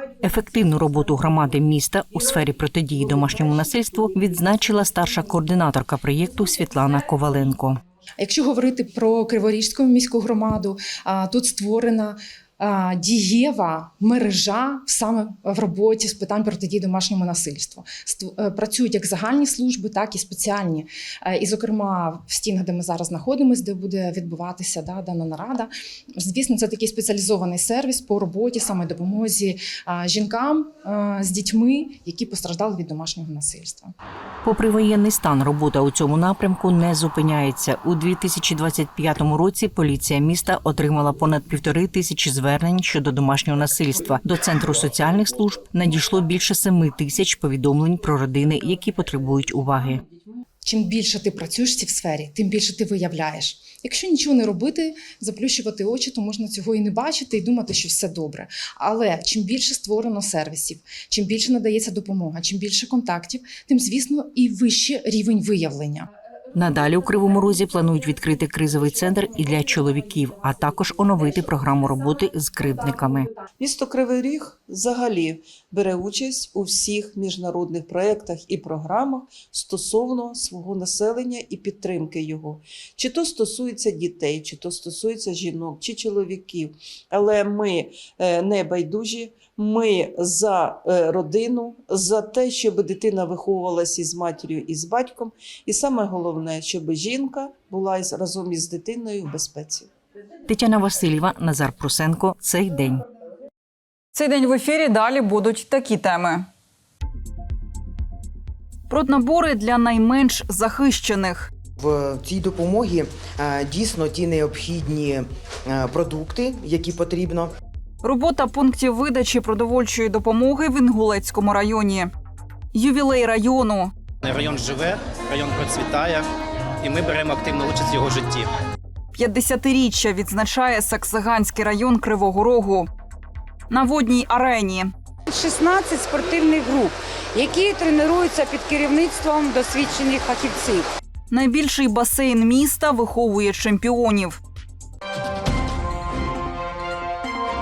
Ефективну роботу громади міста у сфері протидії домашньому насильству відзначила старша координаторка проєкту Світлана Коваленко. Якщо говорити про Криворізьку міську громаду, а, тут створена дієва мережа саме в роботі з питань протидії домашньому насильству. Ст- е, Працюють як загальні служби, так і спеціальні. Е, І, зокрема, в стінах, де ми зараз знаходимося, де буде відбуватися да, дана нарада. Звісно, це такий спеціалізований сервіс по роботі, саме допомозі жінкам з дітьми, які постраждали від домашнього насильства. Попри воєнний стан, робота у цьому напрямку не зупиняється. У 2025 році поліція міста отримала понад півтори тисячі звернень щодо домашнього насильства. До центру соціальних служб надійшло більше семи тисяч повідомлень про родини, які потребують уваги. Чим більше ти працюєш в цій сфері, тим більше ти виявляєш. Якщо нічого не робити, заплющувати очі, то можна цього і не бачити і думати, що все добре. Але чим більше створено сервісів, чим більше надається допомога, чим більше контактів, тим звісно і вищий рівень виявлення. Надалі у Кривому Розі планують відкрити кризовий центр і для чоловіків, а також оновити програму роботи з кривдниками. Місто Кривий Ріг взагалі бере участь у всіх міжнародних проєктах і програмах стосовно свого населення і підтримки його. Чи то стосується дітей, чи то стосується жінок, чи чоловіків. Але ми е, не байдужі. Ми за е, родину, за те, щоб дитина виховувалася із матір'ю і з батьком. І саме головне, щоб жінка була разом із дитиною в безпеці. Тетяна Васильєва, Назар Прусенко. Цей день. Цей день в ефірі далі будуть такі теми. Проднабори для найменш захищених. В цій допомогі е, дійсно ті необхідні е, продукти, які потрібно. Робота пунктів видачі продовольчої допомоги в Інгулецькому районі. Ювілей району. Район живе, район процвітає, і ми беремо активну участь в його житті. 50-річчя відзначає Саксаганський район Кривого Рогу. На водній арені 16 спортивних груп, які тренуються під керівництвом досвідчених фахівців. найбільший басейн міста виховує чемпіонів.